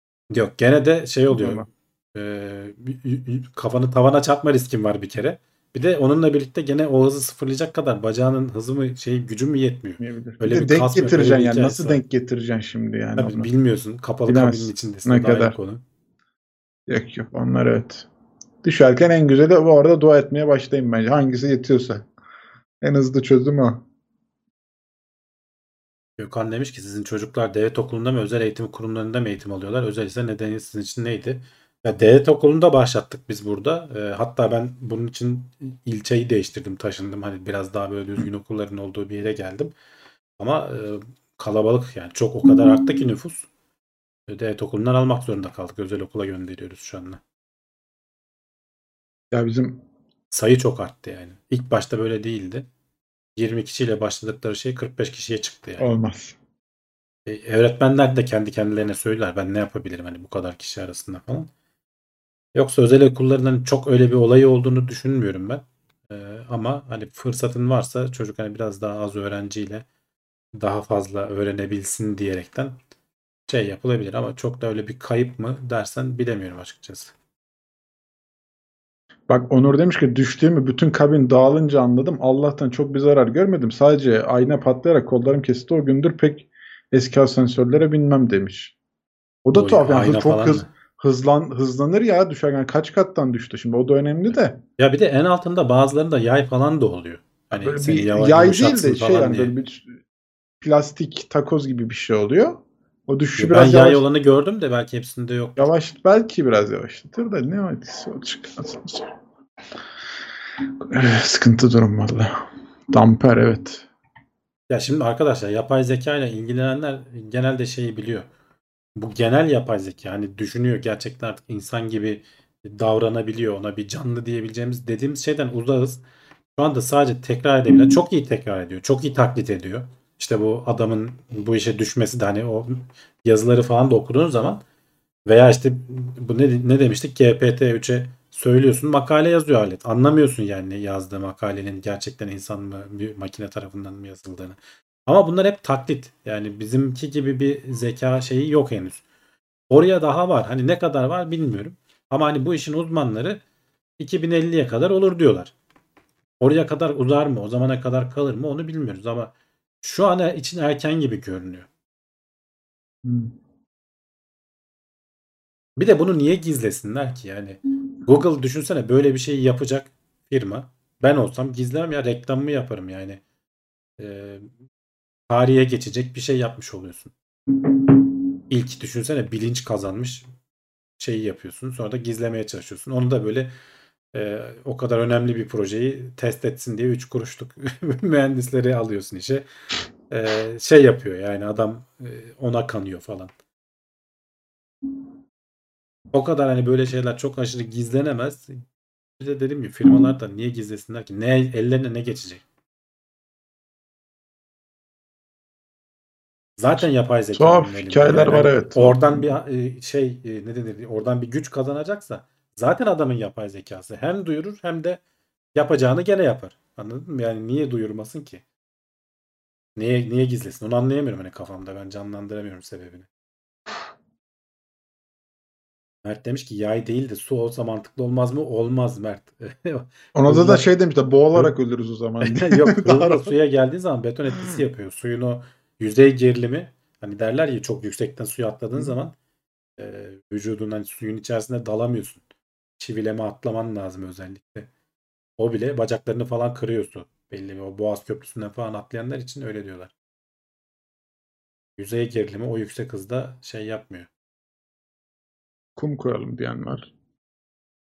yok gene de şey oluyor. Tamam. Y- kafanı tavana çarpma riskin var bir kere. Bir de onunla birlikte gene o hızı sıfırlayacak kadar bacağının hızı mı şey gücü mü yetmiyor. Bilmeyebilir. Öyle bir de bir denk getireceksin yani. Nasıl denk getireceksin şimdi yani Tabii onu. bilmiyorsun. Kapalı Bilemezsin. kabinin içindesin. Ne kadar. konu. Yok yok onlar evet. Düşerken en güzeli bu arada dua etmeye başlayayım bence. Hangisi yetiyorsa. En hızlı çözüm o. Gökhan demiş ki sizin çocuklar devlet okulunda mı özel eğitim kurumlarında mı eğitim alıyorlar? Özel ise nedeni sizin için neydi? Ya devlet okulunda başlattık biz burada. Ee, hatta ben bunun için ilçeyi değiştirdim, taşındım. Hani biraz daha böyle düzgün okulların olduğu bir yere geldim. Ama e, kalabalık yani çok o kadar arttı ki nüfus. E, Devlet okulundan almak zorunda kaldık. Özel okula gönderiyoruz şu anda. Ya bizim Sayı çok arttı yani. İlk başta böyle değildi. 20 kişiyle başladıkları şey 45 kişiye çıktı yani. olmaz. E, öğretmenler de kendi kendilerine söyler ben ne yapabilirim hani bu kadar kişi arasında falan. Yoksa özel okullarının çok öyle bir olayı olduğunu düşünmüyorum ben. E, ama hani fırsatın varsa çocuk hani biraz daha az öğrenciyle daha fazla öğrenebilsin diyerekten şey yapılabilir ama çok da öyle bir kayıp mı dersen bilemiyorum açıkçası. Bak Onur demiş ki düştüğümü bütün kabin dağılınca anladım. Allah'tan çok bir zarar görmedim. Sadece ayna patlayarak kollarım kesildi. O gündür pek eski asansörlere binmem demiş. O da O tuhaf yani çok mı? Hızlan hızlanır ya düşerken kaç kattan düştü şimdi o da önemli de. Ya bir de en altında bazılarında yay falan da oluyor. Hani Böyle bir yavaş yay değil de şey yani diye. böyle bir plastik takoz gibi bir şey oluyor. O düşüşü Ben biraz yay yavaş, olanı gördüm de belki hepsinde yok. yavaş belki biraz yavaşlatır da ne etkisi olacak asansör. Eh, Sıkıntı durum valla. Damper evet. Ya şimdi arkadaşlar yapay zeka ile ilgilenenler genelde şeyi biliyor. Bu genel yapay zeka hani düşünüyor gerçekten artık insan gibi davranabiliyor ona bir canlı diyebileceğimiz dediğimiz şeyden uzağız. Şu anda sadece tekrar edebilen çok iyi tekrar ediyor. Çok iyi taklit ediyor. İşte bu adamın bu işe düşmesi de hani o yazıları falan da okuduğun zaman veya işte bu ne, ne demiştik GPT-3'e söylüyorsun makale yazıyor alet. Anlamıyorsun yani yazdığı makalenin gerçekten insan mı bir makine tarafından mı yazıldığını. Ama bunlar hep taklit. Yani bizimki gibi bir zeka şeyi yok henüz. Oraya daha var. Hani ne kadar var bilmiyorum. Ama hani bu işin uzmanları 2050'ye kadar olur diyorlar. Oraya kadar uzar mı? O zamana kadar kalır mı? Onu bilmiyoruz ama şu an için erken gibi görünüyor. Hmm. Bir de bunu niye gizlesinler ki yani? Google düşünsene böyle bir şeyi yapacak firma. Ben olsam gizlemem ya reklamımı yaparım yani. Ee, tarihe geçecek bir şey yapmış oluyorsun. İlk düşünsene bilinç kazanmış şeyi yapıyorsun. Sonra da gizlemeye çalışıyorsun. Onu da böyle e, o kadar önemli bir projeyi test etsin diye 3 kuruşluk mühendisleri alıyorsun işe. E, şey yapıyor yani adam e, ona kanıyor falan. O kadar hani böyle şeyler çok aşırı gizlenemez. Bir de dediğim gibi firmalar da niye gizlesinler ki? Ne ellerine ne geçecek? Zaten yapay zeka. Tuhaf hikayeler var, Yani evet. Oradan bir e, şey e, ne denir? Oradan bir güç kazanacaksa zaten adamın yapay zekası hem duyurur hem de yapacağını gene yapar. Anladın mı? Yani niye duyurmasın ki? Niye niye gizlesin? Onu anlayamıyorum hani kafamda. Ben canlandıramıyorum sebebini. Mert demiş ki yay değil de su olsa mantıklı olmaz mı? Olmaz Mert. Ona da, da şey demişler boğularak ölürüz o zaman. Yok suya geldiği zaman beton etkisi yapıyor. Suyun o yüzey gerilimi hani derler ya çok yüksekten suya atladığın Hı. zaman e, vücudun hani suyun içerisinde dalamıyorsun. Çivileme atlaman lazım özellikle. O bile bacaklarını falan kırıyor su. Belli bir o Boğaz Köprüsü'nden falan atlayanlar için öyle diyorlar. Yüzey gerilimi o yüksek hızda şey yapmıyor. Kum koyalım diyen var.